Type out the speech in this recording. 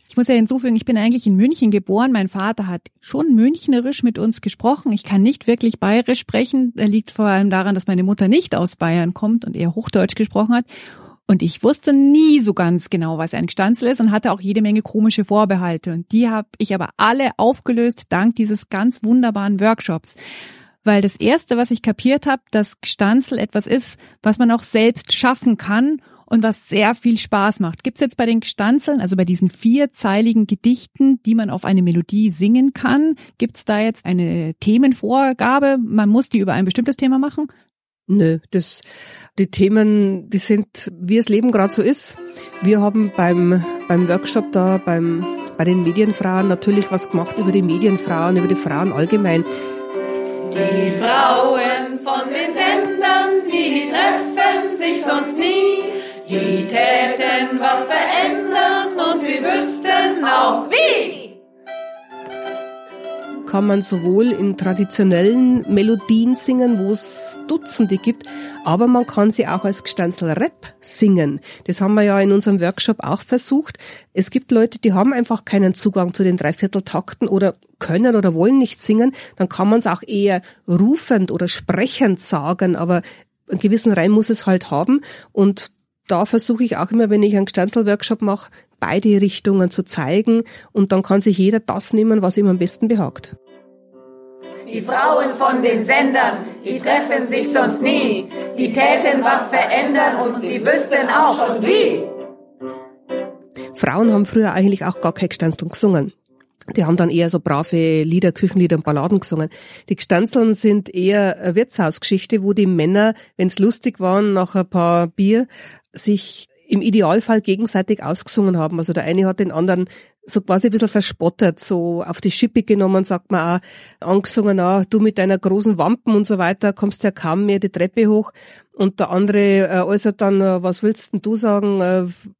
Ich muss ja hinzufügen, ich bin eigentlich in München geboren. Mein Vater hat schon münchnerisch mit uns gesprochen. Ich kann nicht wirklich bayerisch sprechen. Er liegt vor allem daran, dass meine Mutter nicht aus Bayern kommt und eher Hochdeutsch gesprochen hat. Und ich wusste nie so ganz genau, was ein Gstanzel ist und hatte auch jede Menge komische Vorbehalte. Und die habe ich aber alle aufgelöst dank dieses ganz wunderbaren Workshops. Weil das Erste, was ich kapiert habe, dass Gstanzel etwas ist, was man auch selbst schaffen kann und was sehr viel Spaß macht. Gibt's jetzt bei den Gstanzeln, also bei diesen vierzeiligen Gedichten, die man auf eine Melodie singen kann, gibt's da jetzt eine Themenvorgabe? Man muss die über ein bestimmtes Thema machen? Nö, das, die Themen, die sind, wie das Leben gerade so ist. Wir haben beim, beim Workshop da, beim, bei den Medienfrauen natürlich was gemacht über die Medienfrauen, über die Frauen allgemein. Die Frauen von den Sendern, die treffen sich sonst nie. Die täten was verändern und sie wüssten auch wie kann man sowohl in traditionellen Melodien singen, wo es Dutzende gibt, aber man kann sie auch als Gestanzel-Rap singen. Das haben wir ja in unserem Workshop auch versucht. Es gibt Leute, die haben einfach keinen Zugang zu den Dreivierteltakten oder können oder wollen nicht singen. Dann kann man es auch eher rufend oder sprechend sagen, aber einen gewissen Reim muss es halt haben und da versuche ich auch immer, wenn ich einen Gestanzel-Workshop mache, beide Richtungen zu zeigen und dann kann sich jeder das nehmen, was ihm am besten behagt. Die Frauen von den Sendern, die treffen sich sonst nie. Die täten was verändern und sie wüssten auch schon wie. Frauen haben früher eigentlich auch gar keine Gestanzeln gesungen. Die haben dann eher so brave Lieder, Küchenlieder und Balladen gesungen. Die Gestanzeln sind eher eine Wirtshausgeschichte, wo die Männer, wenn's lustig waren, nach ein paar Bier, sich im Idealfall gegenseitig ausgesungen haben. Also der eine hat den anderen so quasi ein bisschen verspottet, so auf die Schippe genommen, sagt man auch, angesungen, ah, du mit deiner großen Wampen und so weiter, kommst ja kaum mehr die Treppe hoch. Und der andere äh, äußert dann, äh, was willst denn du sagen? Äh,